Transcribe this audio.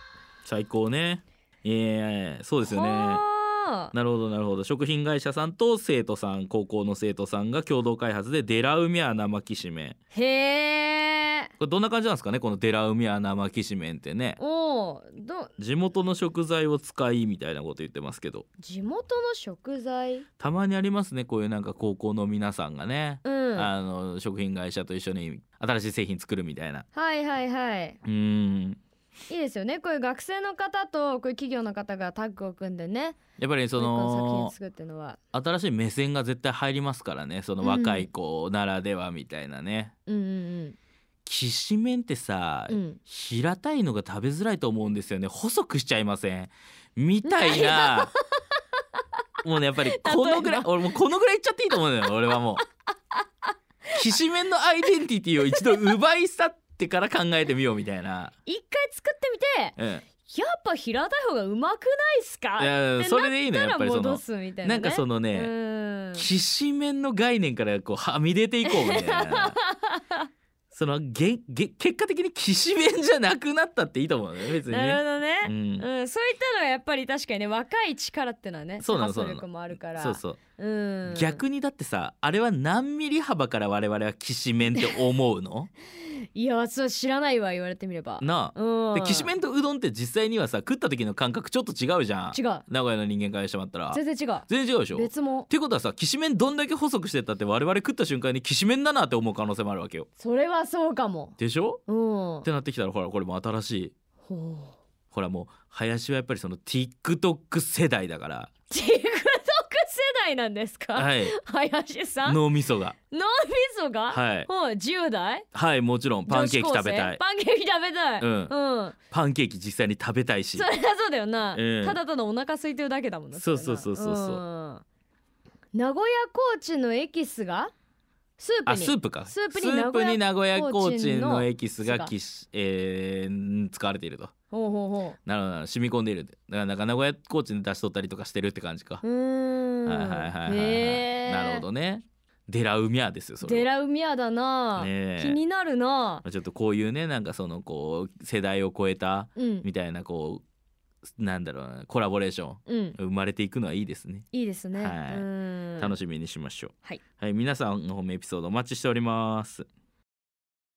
最高ねえー、そうですよねはあなるほどなるほど食品会社さんと生徒さん高校の生徒さんが共同開発でデラウミア生きしめんへえこれどんな感じなんですかねこのデラウミア生きしめんってねおーど地元の食材を使いみたいなこと言ってますけど地元の食材たまにありますねこういうなんか高校の皆さんがねうんはあの食品会社と一緒に新しい製品作るみたいな。いはいはいうーんいいですよねこういう学生の方とこういう企業の方がタッグを組んでねやっぱりそこういう作品をの作るっていうのは新しい目線が絶対入りますからねその若い子ならではみたいなね。うんうんきしめんってさ、うんうん平たいのが食べづらいと思うんですよね細くしちゃいませんみたいなもうねやっ ぱりこのぐらい例え俺もうこのぐらいいっちゃっていいと思うのよ俺はもうきしめんのアイデンティティを一度奪い去ってから考えてみようみたいな、一回作ってみてうん、いやっぱ平たい方がうまくないっすかやそれでいいのよやっぱりそ戻のすみたいな、なね、んかそのね、うんきしめんの概念からこうはみ出ていこうみたいなそのげげ結果的にきしめんじゃなくなったっていいと思うね別になるほね。どね、ううんんそういったのはやっぱり確かにね若い力ってのはねそうなの発そう想なの力もあるからそうそう、う、ん、逆にだってさあれは何ミリ幅から我々はきしめんって思う のいやそう知らないわ言われてみればなあうでんきしめんとうどんって実際にはさ食った時の感覚ちょっと違うじゃん違う名古屋の人間からしてもらったら全然違う全然違うでしょっ別もてことはさきしめんどんだけ細くしてったって我々食った瞬間にきしめんだなって思う可能性もあるわけよそれはそうかもでしょうんほってなってきたらほらこれも新しいうほらもう林はやっぱりその TikTok 世代だから、 TikTok 世代なんですか、はい、林さん脳脳みそが、みそが、はい、もう10代はい、もちろんパンケーキ食べた女い、子高生パンケーキ食べたいうんうん、パンケーキ実際に食べたいしそ、りゃそうだよな、うんただただお腹空いてるだけだもんなそうそうれなそうそうそうん名古屋コーチンのエキスがスープあにスープか、スープに名古屋スープに名古屋コーチンコーチンののエキスががきし、えー、使われていると。ほうほうほなるほどなるほど染み込んでいるだからなんか名古屋コーチンで出しとったりとかしてるって感じかう、うーんはいはいはいはいはい、へーなるほどねデラウミアですよそれはデラウミアだな、ねえ気になるなまあちょっとこういうねなんかそのこう世代を超えたうんみたいなこうなんだろうなコラボレーションうん生まれていくのはいいですね、いいですね、はいうん楽しみにしましょうはい、皆さんのホームエピソードお待ちしております